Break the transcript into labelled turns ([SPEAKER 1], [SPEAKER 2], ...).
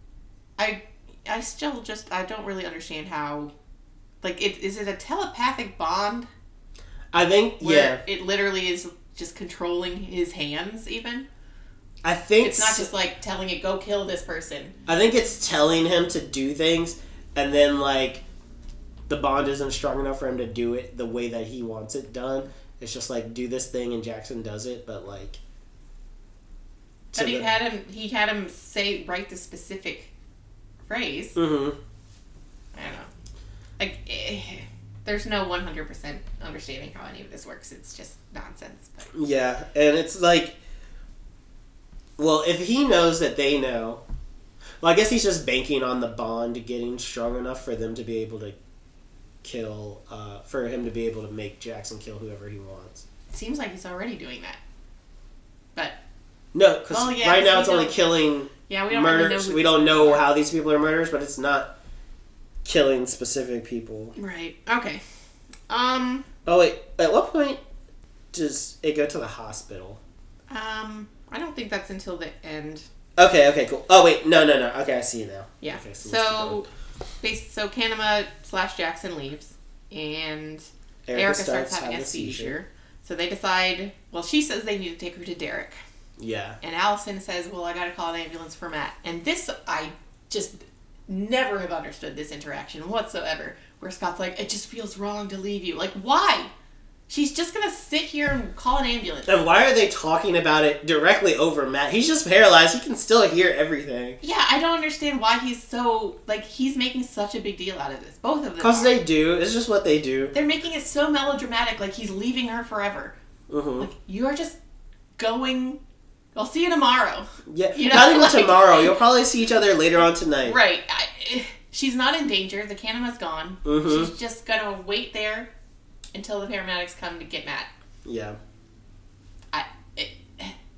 [SPEAKER 1] I, I still just I don't really understand how, like, it is it a telepathic bond
[SPEAKER 2] I think, yeah.
[SPEAKER 1] where it literally is just controlling his hands. Even
[SPEAKER 2] I think
[SPEAKER 1] it's not just like telling it go kill this person.
[SPEAKER 2] I think it's telling him to do things, and then like the bond isn't strong enough for him to do it the way that he wants it done. It's just like do this thing, and Jackson does it, but like.
[SPEAKER 1] But he had him he had him say write the specific phrase.
[SPEAKER 2] mm-hmm.
[SPEAKER 1] I don't know. Like, eh, there's no 100% understanding how any of this works. It's just nonsense. But
[SPEAKER 2] Yeah, and it's like, well, if he knows that they know, well, I guess he's just banking on the bond getting strong enough for them to be able to kill, uh, for him to be able to make Jackson kill whoever he wants.
[SPEAKER 1] it seems like he's already doing that. But,
[SPEAKER 2] No, because
[SPEAKER 1] Well, Oh, yeah,
[SPEAKER 2] right now
[SPEAKER 1] we
[SPEAKER 2] it's only
[SPEAKER 1] don't-
[SPEAKER 2] killing
[SPEAKER 1] yeah, we don't really know.
[SPEAKER 2] murders.
[SPEAKER 1] Who
[SPEAKER 2] we
[SPEAKER 1] these
[SPEAKER 2] don't
[SPEAKER 1] people
[SPEAKER 2] know
[SPEAKER 1] are.
[SPEAKER 2] how these people are murderers, but it's not killing specific people.
[SPEAKER 1] Right. Okay. Um,
[SPEAKER 2] Oh wait, at what point does it go to the hospital?
[SPEAKER 1] um, I don't think that's until the end.
[SPEAKER 2] Okay, okay, cool. Oh wait, no, no, no. Okay, I see you now.
[SPEAKER 1] Yeah.
[SPEAKER 2] Okay, so let's
[SPEAKER 1] so, bas so Kanema slash Jackson leaves, and Erica, starts, having a seizure. So they decide, well, she says they need to take her to Derek.
[SPEAKER 2] Yeah,
[SPEAKER 1] And Allison says, Well, I gotta call an ambulance for Matt. And this, I just never have understood this interaction whatsoever. Where Scott's like, It just feels wrong to leave you. Like, why? She's just gonna sit here and call an ambulance.
[SPEAKER 2] and why are they talking about it directly over Matt? He's just paralyzed. He can still hear everything.
[SPEAKER 1] Yeah, I don't understand why he's so, like, he's making such a big deal out of this. Both of them.
[SPEAKER 2] Cause
[SPEAKER 1] Are.
[SPEAKER 2] they do. It's just what they do.
[SPEAKER 1] They're making it so melodramatic, like he's leaving her forever.
[SPEAKER 2] hmm
[SPEAKER 1] Like, you are just going, I'll see you tomorrow.
[SPEAKER 2] Yeah,
[SPEAKER 1] You know,
[SPEAKER 2] not even
[SPEAKER 1] like-
[SPEAKER 2] tomorrow. You'll probably see each other later on tonight.
[SPEAKER 1] Right. I, she's not in danger. The Kanema's gone.
[SPEAKER 2] Mhm.
[SPEAKER 1] She's just gonna wait there until the paramedics come to get Matt.
[SPEAKER 2] Yeah.
[SPEAKER 1] I it